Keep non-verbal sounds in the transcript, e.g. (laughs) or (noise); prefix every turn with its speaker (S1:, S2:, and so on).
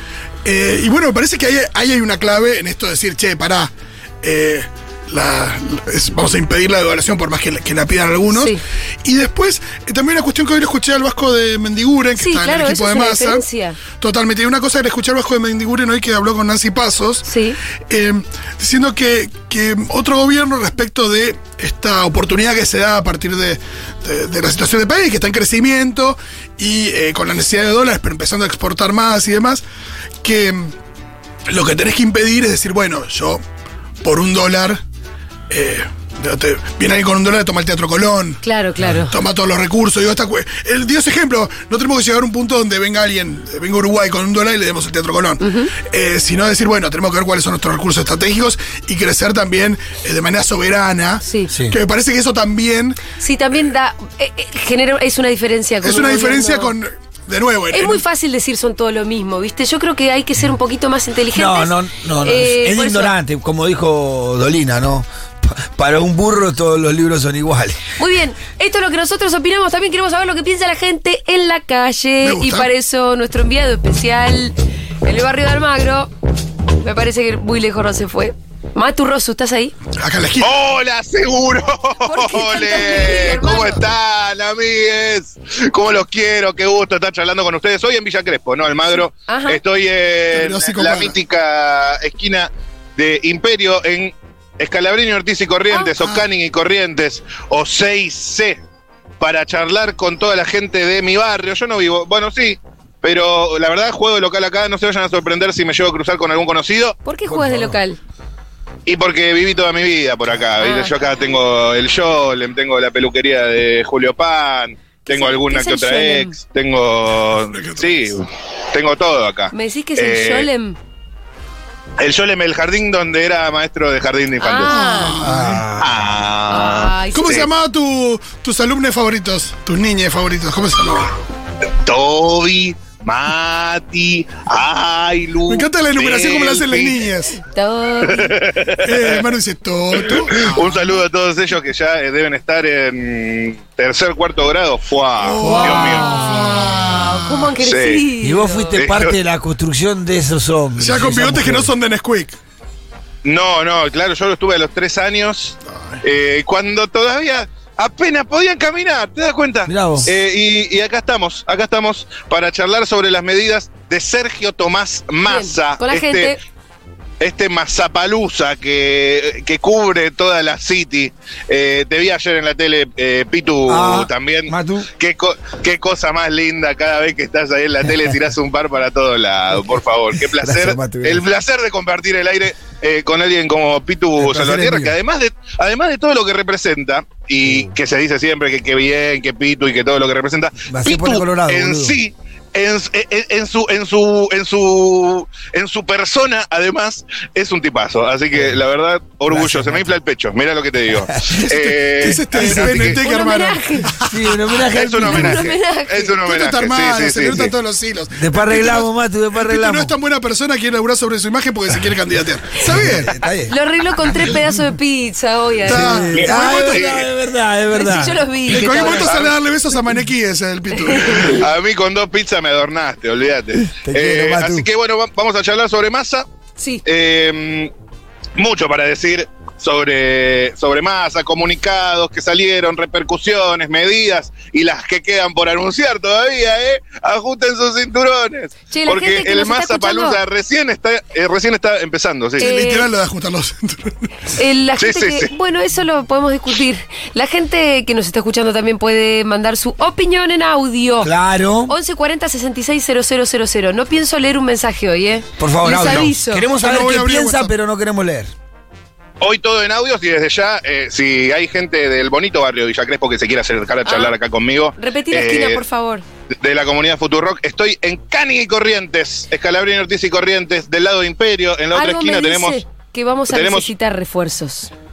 S1: Eh, y bueno, me parece que ahí, ahí hay una clave en esto de decir, che, pará, eh, la- es- vamos a impedir la devaluación por más que, la- que la pidan algunos.
S2: Sí.
S1: Y después, eh, también una cuestión que hoy le escuché al Vasco de Mendiguren, que
S2: Sí,
S1: está en
S2: claro,
S1: el
S2: eso
S1: equipo de
S2: es una
S1: masa.
S2: diferencia.
S1: Totalmente. Y una cosa que le escuché al Vasco de Mendiguren hoy que habló con Nancy Pasos.
S2: Sí.
S1: Eh, diciendo que, que otro gobierno respecto de esta oportunidad que se da a partir de, de- de la situación del país, que está en crecimiento y eh, con la necesidad de dólares, pero empezando a exportar más y demás, que mm, lo que tenés que impedir es decir, bueno, yo por un dólar, eh, no te- viene alguien con un dólar, toma el Teatro Colón.
S2: Claro, claro.
S1: Ah, Toma todos los recursos. Digo, esta cue- él dio ese ejemplo. No tenemos que llegar a un punto donde venga alguien, eh, venga Uruguay con un dólar y le demos el Teatro Colón. Eh, sino decir, bueno, tenemos que ver cuáles son nuestros recursos estratégicos y crecer también eh, de manera soberana.
S2: Sí.
S3: Sí.
S1: Que me parece que eso también
S2: Sí, también da. eh, eh, genera, es una diferencia con
S1: es
S2: un
S1: una
S2: gobierno-
S1: diferencia con. De nuevo, en-
S2: Es
S1: en-
S2: muy fácil decir son todo lo mismo, ¿viste? Yo creo que hay que ser un poquito más
S3: No,
S2: inteligentes.
S3: no, no, no,
S2: Eh,
S3: es
S2: por eso-
S3: ignorante, como dijo Dolina, ¿no? Pa- Para un burro todos los libros son iguales.
S2: Muy bien, esto es lo que nosotros opinamos. También queremos saber lo que piensa la gente en la
S1: Me
S2: calle.
S1: gusta.
S2: Y para eso, nuestro enviado especial en el barrio de Almagro. Me parece que muy lejos no se fue. Matu Rosu, ¿estás ahí?
S1: acá en la esquina.
S4: ¡Hola, seguro!
S2: ¿Por qué tanta alegría,
S4: ¡Ole! ¿Cómo
S2: hermano?
S4: están, amigues? ¿Cómo los quiero? Qué gusto estar charlando con ustedes. Hoy en Villa Crespo, ¿no? Almagro.
S2: Ajá.
S4: Estoy en
S1: Pero sí,
S4: la
S1: compadre.
S4: mítica esquina de Imperio en Escalabrini, Ortiz y Corrientes,
S1: Ah.
S4: o Canning y Corrientes, o 6C, para charlar con toda la gente de mi barrio. Yo no vivo, bueno, sí, pero la verdad juego de local acá. No se vayan a sorprender si me llevo a cruzar con algún conocido.
S2: ¿Por qué
S3: Por
S2: juegas de
S3: favor.
S2: local?
S4: Y porque viví toda mi vida por acá.
S2: Ah.
S4: Yo acá tengo el Yolem, tengo la peluquería de Julio Pan,
S2: ¿Qué
S4: tengo
S2: es el- qué
S4: alguna
S2: es
S4: que
S2: el
S4: otra
S2: Yolem?
S4: ex, tengo.
S1: ¿Qué otra
S4: Sí,
S1: ex?
S4: tengo todo acá.
S2: ¿Me decís que es
S4: Eh,
S2: el Yolem?
S4: El Yolem, el jardín donde era maestro de jardín de infantes.
S2: Ah.
S4: Ah.
S2: Ay,
S1: ¿Cómo
S2: sí.
S1: se llamaba tu, tus alumnos favoritos? Tus niñas favoritos. ¿Cómo se llamaba?
S4: Toby, Mati, Ay, Lu.
S1: Me encanta la enumeración como la hacen las
S4: Delphi.
S1: niñas.
S2: Todo-
S1: Eh, Manu dice, Toto.
S4: (laughs) Un saludo a todos ellos que ya eh, deben estar en tercer, cuarto grado. ¡Fua!
S1: Wow.
S4: Dios mío.
S2: Ah, ¿Cómo han
S4: Sí.
S2: crecido?
S3: Y vos fuiste
S4: Sí.
S3: parte de la construcción de esos hombres.
S1: Ya con
S3: esas
S1: bigotes que no
S3: mujeres.
S1: son de Nesquik.
S4: No, no, claro, yo lo estuve a los tres años, eh, cuando todavía apenas podían caminar, ¿te das cuenta?
S3: Mirá vos.
S4: Eh, y, y acá estamos, acá estamos para charlar sobre las medidas de Sergio Tomás Massa.
S2: Bien, con la
S4: este,
S2: gente.
S4: Este Mazapalusa que, que cubre toda la City. Eh, te vi ayer en la tele, eh, Pitu,
S3: Ah,
S4: también.
S3: Matu.
S4: Qué, co- qué cosa más linda cada vez que estás ahí en la
S3: (laughs)
S4: tele, tirás un par para todos lados, por favor. Qué placer.
S3: Gracias, Matu, gracias.
S4: el placer de compartir el aire eh, con alguien como Pitu
S3: El placer
S4: Salvatierra,
S3: es mío. Mm.
S4: que además de, además de todo lo que representa, y que se dice siempre que qué bien, que Pitu y que todo lo que representa,
S3: Me hacía
S4: Pitu
S3: poner colorado,
S4: en
S3: boludo.
S4: sí en, en- en su en su en su en su persona además es un tipazo así que la verdad orgullo
S3: Gracias,
S4: se me
S3: Nati.
S4: infla el pecho mira lo que te digo Eh,
S1: ¿Qué es este
S4: así que-
S1: PNT que
S2: Un
S1: armaron?
S2: homenaje.
S3: Sí, un homenaje. al
S4: es un
S3: Pitu.
S4: homenaje
S2: homenaje.
S4: es
S1: Pitu
S4: un
S1: está
S4: homenaje
S1: armado,
S4: sí, sí,
S1: se
S4: sí,
S1: cortan
S4: sí.
S1: todos los hilos.
S3: Después arreglamos, Mati, después
S1: El Pitu no
S3: arreglamos.
S1: es tan buena persona, quiere laburar sobre su imagen porque se quiere candidatear. Está bien.
S3: Está bien.
S2: Lo arregló con tres pedazos de pizza hoy.
S1: Está-
S2: además.
S1: en
S3: Ah,
S1: cualquier
S3: es
S4: eh,
S1: momento-
S3: verdad, es verdad, es verdad.
S2: Sí, yo los vi. que
S1: En cualquier
S2: estaban-
S1: momento sale a darle besos a manequíes el Pitu.
S4: (laughs) A mí con dos pizzas me adornaste, olvídate.
S3: Te quiero,
S4: Eh,
S3: Matu.
S4: así que bueno, va- vamos a charlar sobre masa.
S2: Sí.
S4: Eh, mucho para decir sobre, sobre masa, comunicados que salieron, repercusiones, medidas y las que quedan por anunciar todavía, ¿eh? Ajusten sus cinturones.
S2: Che, la
S4: porque
S2: gente que
S4: el
S2: nos está
S4: masa
S2: escuchando-
S4: palusa recién está, eh, recién está empezando, sí.
S2: Eh,
S1: Literal lo de ajustar los cinturones.
S2: Eh, la
S4: Sí,
S2: gente
S4: sí,
S2: que-
S4: sí.
S2: Bueno, eso lo podemos discutir. La gente que nos está escuchando también puede mandar su opinión en audio.
S3: Claro.
S2: 1140 660000. No pienso leer un mensaje hoy, ¿eh?
S3: Por favor,
S2: Les
S3: audio.
S2: aviso.
S3: Queremos
S1: Yo no
S3: saber
S1: voy a
S3: qué
S1: abrir
S3: piensa,
S1: WhatsApp.
S3: pero no queremos leer.
S4: Hoy todo en audios y desde ya, eh, si hay gente del bonito barrio Villa Crespo que se quiera acercar a charlar
S2: Ah.
S4: acá conmigo.
S2: Repetí la
S4: eh,
S2: esquina, por favor.
S4: de la comunidad Futurock. Estoy en Cani y Corrientes, Escalabrín Ortiz y Corrientes, del lado de Imperio. En la otra
S2: Algo me
S4: esquina
S2: dice
S4: tenemos.
S2: que vamos a
S4: tenemos-
S2: necesitar refuerzos.